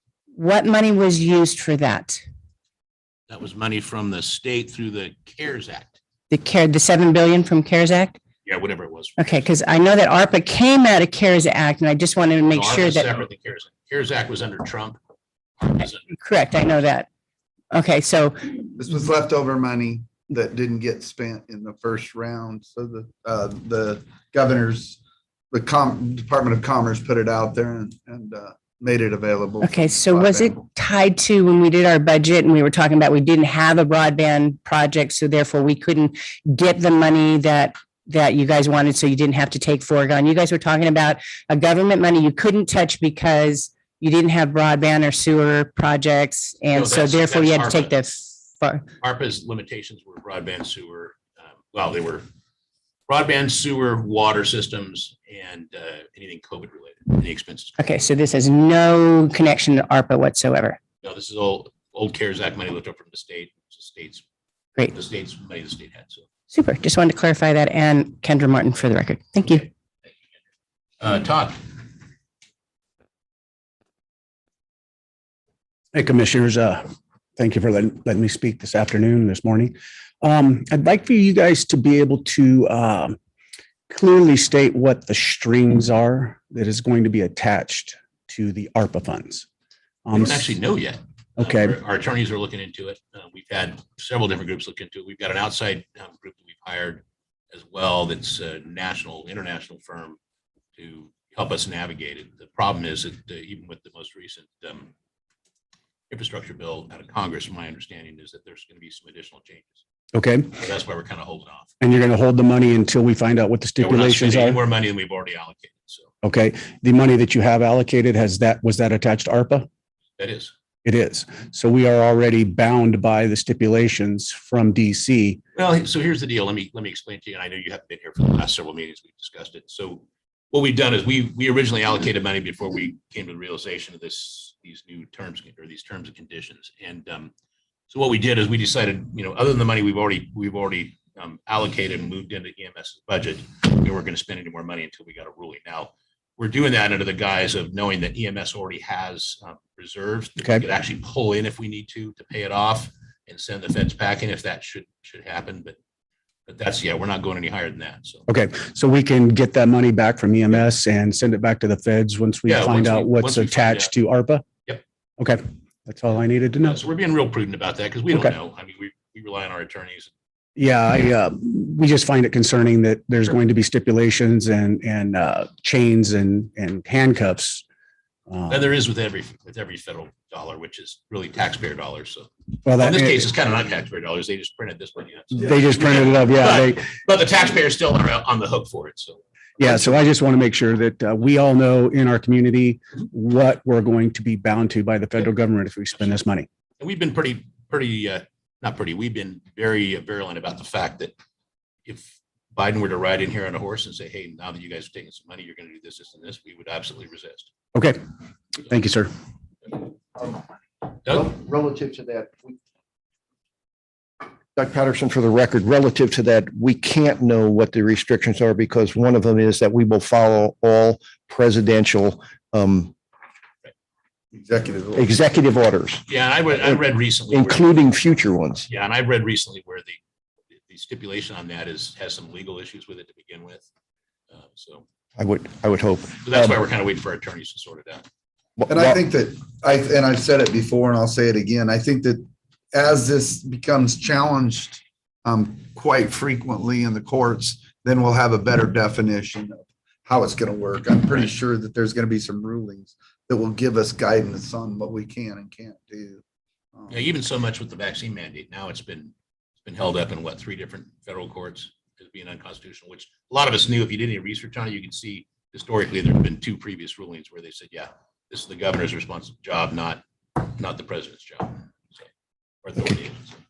What money was used for that? That was money from the state through the CARES Act. The care, the seven billion from CARES Act? Yeah, whatever it was. Okay, because I know that ARPA came out of CARES Act and I just wanted to make No, sure ARPA's that. separate than CARES Act. CARES Act was under Trump. ARPA's under- Correct, I know that. Okay, so, This was leftover money that didn't get spent in the first round. So the, uh, the governor's, the com, Department of Commerce put it out there and, and, uh, made it available. for okay, so was it broadband. tied to when we did our budget and we were talking about we didn't have a broadband project, so therefore we couldn't get the money that, that you guys wanted, so you didn't have to take foregone. You guys were talking about a government money you couldn't touch because you didn't have broadband or sewer projects, No, and so that's- therefore you had to take that's the. fu- ARPA's limitations were broadband sewer, um, well, they were broadband sewer, water systems, and uh, anything COVID related, any expenses. Okay, so this has no connection to ARPA whatsoever. No, this is old, old CARES Act money left up from the state, the state's. Great. The state's money the state had, so. Super, just wanted to clarify that, and Kendra Martin for the record. Thank you. Uh, Todd? Hey, Commissioners, uh, thank you for letting, letting me speak this afternoon, this morning. Um, I'd like for you guys to be able to, um, clearly state what the strings are that is going to be attached to the ARPA funds. We Um, don't actually know yet. Uh, Okay. our- Our attorneys are looking into it. Uh, We've had several different groups look into it. We've got an outside um, group that we've hired as well that's a national, international firm to help us navigate it. The problem is that uh, even with the most recent um, infrastructure bill out of Congress, my understanding is that there's going to be some additional changes. okay, So That's why we're kind of holding off. and you're going to hold the money until we find out what the Yeah, We're not stipulations spending any are? more money than we've already allocated. So Okay, the money that you have allocated, has that, was that attached to ARPA? that is. It is. So we are already bound by the stipulations from DC. Well, so here's the deal. Let me, let me explain to you. And I know you haven't been here for the last several meetings. We've discussed it. So what we've done is we, we originally allocated money before we came to the realization of this, these new terms or these terms and conditions. And um, so what we did is we decided, you know, other than the money we've already, we've already um, allocated and moved into EMS budget, we weren't going to spend any more money until we got a ruling. Now, we're doing that under the guise of knowing that EMS already has uh, reserves. that we Okay. Could actually pull in if we need to, to pay it off and send the feds packing if that should, should happen, but, but that's, yeah, we're not going any higher than that, so. Okay, so we can get that money back from EMS and send it back to the feds once we Yeah, once find we- out once what's we find attached to ARPA? Yep. Okay, that's all I needed to know. So we're being real prudent about that, because we don't Okay. know, I mean, we, we rely on our attorneys. Yeah, I, uh, we just find it concerning that there's going to be stipulations and, and, uh, chains and, and handcuffs. Uh, And there is with every, with every federal dollar, which is really taxpayer dollars, so. Well, In that, this case, it's kind of not taxpayer dollars, they just printed this money. out, so. they just printed it up. Yeah, they, But the taxpayers still are uh, on the hook for it, so. Yeah, so I just want to make sure that uh, we all know in our community what we're going to be bound to by the federal government if we spend this money. And we've been pretty, pretty, uh, not pretty, we've been very virulent about the fact that if Biden were to ride in here on a horse and say, hey, now that you guys are taking some money, you're going to do this, this, and this, we would absolutely resist. Okay, thank you, sir. Doug? Relative to that. we- Doug Patterson, for the record, relative to that, we can't know what the restrictions are because one of them is that we will follow all presidential um, Executive. order. executive orders, Yeah, and I read, I read recently, where- including future ones. yeah, and I read recently where the, the stipulation on that is, has some legal issues with it to begin with. Uh, So I would, I would hope. so that's why we're kind of waiting for our attorneys to sort it out. And I think that I, and I've said it before and I'll say it again, I think that as this becomes challenged um, quite frequently in the courts, then we'll have a better definition of how it's going to work. I'm pretty sure that there's going to be some rulings that will give us guidance on what we can and can't do. Um, Yeah, even so much with the vaccine mandate, now it's been, it's been held up in what, three different federal courts as being unconstitutional, which a lot of us knew. If you did any research on it, you could see historically, there have been two previous rulings where they said, yeah, this is the governor's responsible job, not, not the president's job. So, or authority.